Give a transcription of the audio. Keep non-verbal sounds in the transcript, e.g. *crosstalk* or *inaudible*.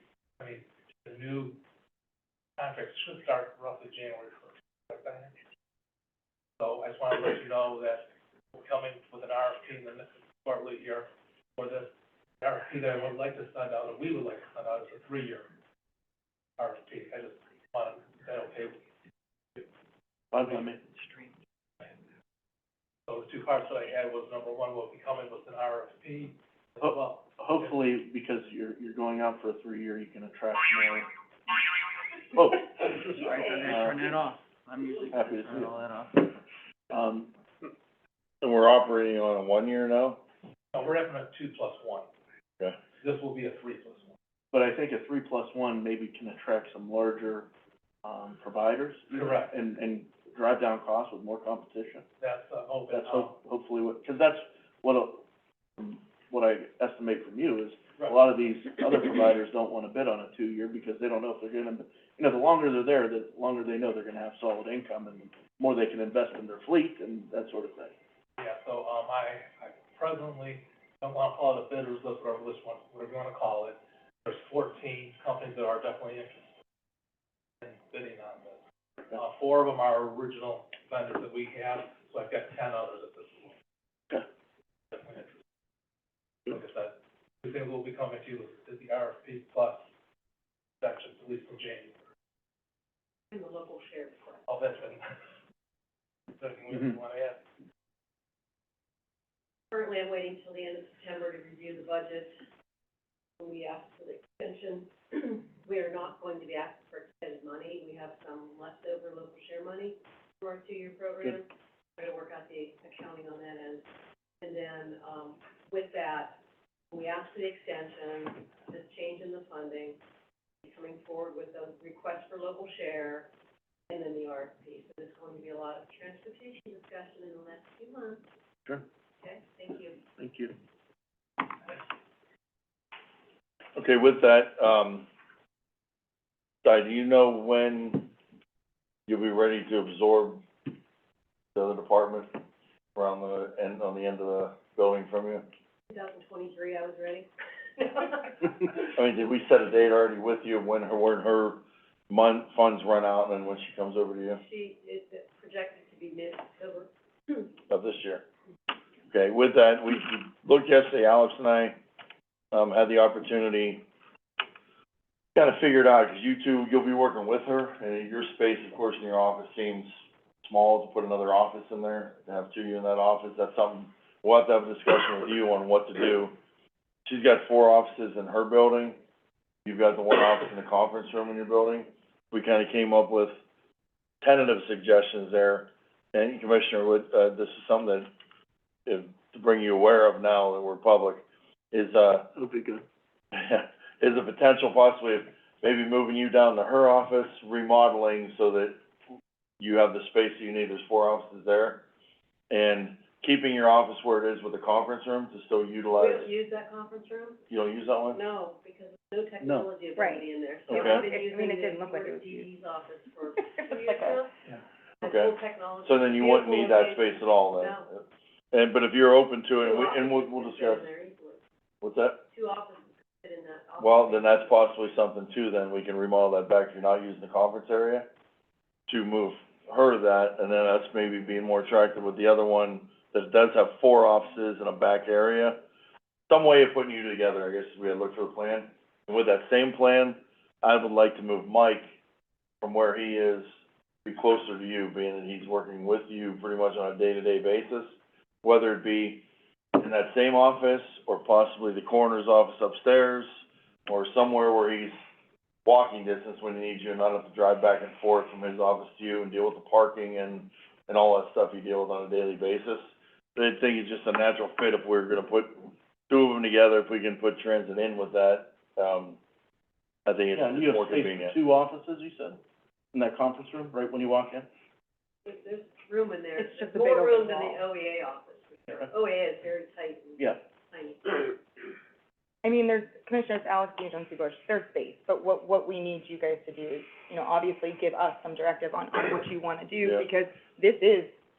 I mean, the new contract should start roughly January first. So I just wanted to let you know that we're coming with an RFP in the next quarterly here for this. The RFP that I would like to send out, and we would like to send out, is a three-year RFP. I just wanted, is that okay with So the two parts that I had was, number one, will be coming with an RFP as Oh. well. Hopefully, because you're, you're going out for a three-year, you can attract more. Oh, Sorry, Uh, that off. I'm usually happy to see it. that off. um, And we're operating on a one-year now? No, we're having a two plus one. Okay. This will be a three plus one. but I think a three plus one maybe can attract some larger, um, providers Correct. and, and drive down costs with more competition. That's, uh, open. That's ho- hopefully what, because that's what, a- what I estimate from you is a lot of these other providers don't wanna bid on a two-year because they don't know if they're gonna, you know, the longer they're there, the longer they know they're gonna have solid income and the more they can invest in their fleet and that sort of thing. Yeah, so, um, I, I presently don't wanna call it a bidders list, whatever list one, whatever you wanna call it. There's fourteen companies that are definitely interested in bidding on this. Uh, four of them are original vendors that we have, so I've got ten others at this point. Okay. Definitely interested. Like I said, we think we'll be coming to you with the RFP plus section, at least in January. In the local share. Oh, that's been, *laughs* that's something we Mhm. wanna add. Currently, I'm waiting till the end of September to review the budget. When we ask for the extension, we are not going to be asking for extended money. We have some leftover local share money for our two-year program. We're gonna work out the accounting on that end. And then, um, with that, we ask for the extension, this change in the funding, coming forward with a request for local share, and then the RFP. So there's going to be a lot of transportation discussion in the next few months. Sure. Okay, thank you. Thank you. Okay, with that, um, Di, do you know when you'll be ready to absorb the other department around the end, on the end of the building from you? Two thousand twenty-three, I was ready. *laughs* I mean, did we set a date already with you when her, when her mon- funds run out and when she comes over to you She is projected to be mid-October. *clears throat* of this year? Okay, with that, we looked yesterday, Alex and I, um, had the opportunity, kinda figured out, 'cause you two, you'll be working with her, and your space, of course, in your office seems small to put another office in there, to have two of you in that office, that's something, we'll have to have a discussion with you on what to do. She's got four offices in her building, you've got the one office in the conference room in your building. We kinda came up with tentative suggestions there, and Commissioner Wood, uh, this is something that, if, to bring you aware of now that we're public, is, uh, *laughs* It'll be good. is a potential possibly of maybe moving you down to her office, remodeling so that you have the space that you need, there's four offices there. And keeping your office where it is with the conference room to still We utilize, don't use that conference room? you don't use that one? No, because there's no technology ability in there. So Okay. we've been I mean, it didn't using the look like it Florida was used. DD's office for two *laughs* It's years like a- now. Yeah. That's Okay. full technology. So then you wouldn't need that Beautiful space at all then? And, but if you're open to it, and we, location. and we'll, Two we'll offices could discuss, fit in there easily. what's that? Two offices could fit in that office. Well, then that's possibly something too, then we can remodel that back if you're not using the conference area, to move her to that, and then us maybe being more attractive with the other one that does have four offices and a back area. Some way of putting you together, I guess, is we had looked for a plan. And with that same plan, I would like to move Mike from where he is, be closer to you, being that he's working with you pretty much on a day-to-day basis, whether it be in that same office or possibly the coroner's office upstairs or somewhere where he's walking distance when he needs you and not have to drive back and forth from his office to you and deal with the parking and, and all that stuff you deal with on a daily basis. But I think it's just a natural fit if we're gonna put two of them together, if we can put transit in with that, um, I think it's Yeah, and you more have space convenient. for two offices, you said, in that conference room, right when you walk in? There's, there's room in there. It's just a There's big More room open than the OEA office. OEA is very tight and Yeah, tiny. I mean, there's, Commissioners Alex and Jonesy Bush, there's space, but what, what we need you guys to do is, you know, obviously give us some directive on, on what you wanna do, Yeah. because this is